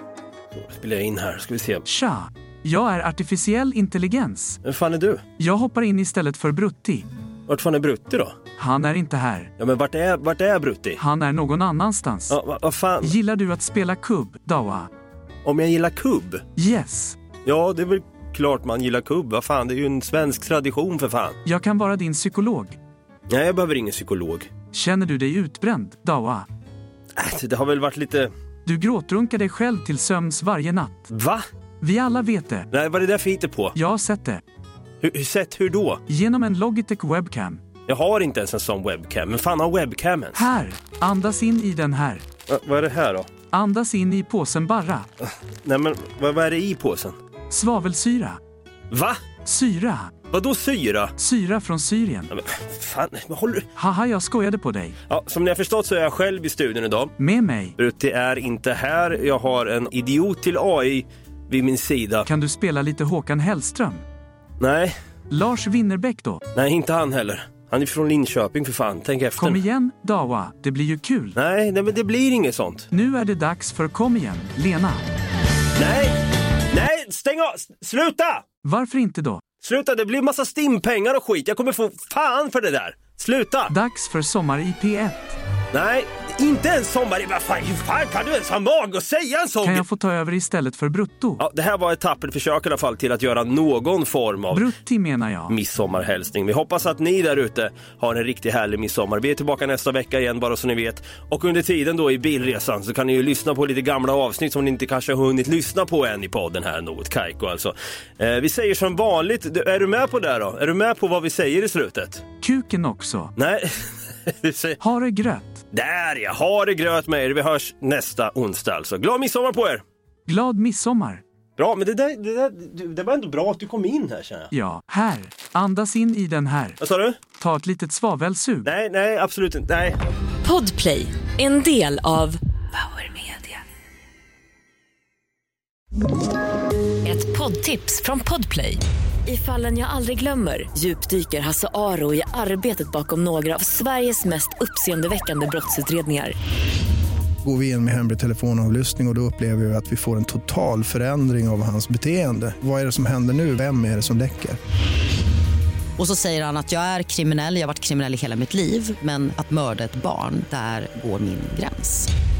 Spelar jag in här, ska vi se. Tja! Jag är artificiell intelligens. Vem fan är du? Jag hoppar in istället för Brutti. Vart fan är Brutti då? Han är inte här. Ja men vart är, vart är Brutti? Han är någon annanstans. Ja, vad vad fan? Gillar du att spela kubb, Dawa? Om jag gillar kubb? Yes. Ja, det är väl klart man gillar kubb. Vad fan, det är ju en svensk tradition för fan. Jag kan vara din psykolog. Nej, jag behöver ingen psykolog. Känner du dig utbränd, Dawa? Äh, det har väl varit lite... Du gråtrunkar dig själv till sömns varje natt. Va? Vi alla vet det. Nej, vad är det där för på? Jag har sett det. Hur, sett hur då? Genom en Logitech webcam. Jag har inte ens en sån webcam. Men fan har webcam ens? Här! Andas in i den här. Va, vad är det här då? Andas in i påsen bara. Nej men, vad, vad är det i påsen? Svavelsyra. Va? Syra. Vadå syra? Syra från Syrien. Ja, men, fan, vad håller du... Haha, jag skojade på dig. Ja, som ni har förstått så är jag själv i studion idag. Med mig. Brutti är inte här. Jag har en idiot till AI vid min sida. Kan du spela lite Håkan Hellström? Nej, Lars Winnerbäck då? nej inte han heller. Han är från Linköping för fan. Tänk efter. Kom igen, Dawa. Det blir ju kul. Nej, nej, men det blir inget sånt. Nu är det dags för Kom igen, Lena. Nej! Nej, stäng av! S- Sluta! Varför inte då? Sluta, det blir massa stimpengar och skit. Jag kommer få fan för det där. Sluta! Dags för Sommar i P1. Nej, inte en sommar i... Vad fan, hur fan kan du ens ha mag att säga en sån Kan grej? jag få ta över istället för Brutto? Ja, det här var ett tappert försök i alla fall till att göra någon form av Brutti menar jag. midsommarhälsning. Vi hoppas att ni där ute har en riktigt härlig midsommar. Vi är tillbaka nästa vecka igen bara så ni vet. Och under tiden då i bilresan så kan ni ju lyssna på lite gamla avsnitt som ni inte kanske har hunnit lyssna på än i podden här något Kaiko alltså. Eh, vi säger som vanligt, Du- är du med på det då? Är du med på vad vi säger i slutet? Kuken också. Nej, Vi säger- Ha det grött. där ja, ha det gröt med er. Vi hörs nästa onsdag alltså. Glad midsommar på er! Glad midsommar. Bra, men det, där, det, där, du- det var ändå bra att du kom in här känner jag. Ja, här. Andas in i den här. Vad sa du? Ta ett litet svavelsug. Nej, nej, absolut inte. Nej. Podplay, en del av Power Media. Ett poddtips från Podplay. I fallen jag aldrig glömmer djupdyker Hasse Aro i arbetet bakom några av Sveriges mest uppseendeväckande brottsutredningar. Går vi in med hemlig telefonavlyssning och, och då upplever vi att vi får en total förändring av hans beteende. Vad är det som händer nu? Vem är det som läcker? Och så säger han att jag är kriminell, jag har varit kriminell i hela mitt liv men att mörda ett barn, där går min gräns.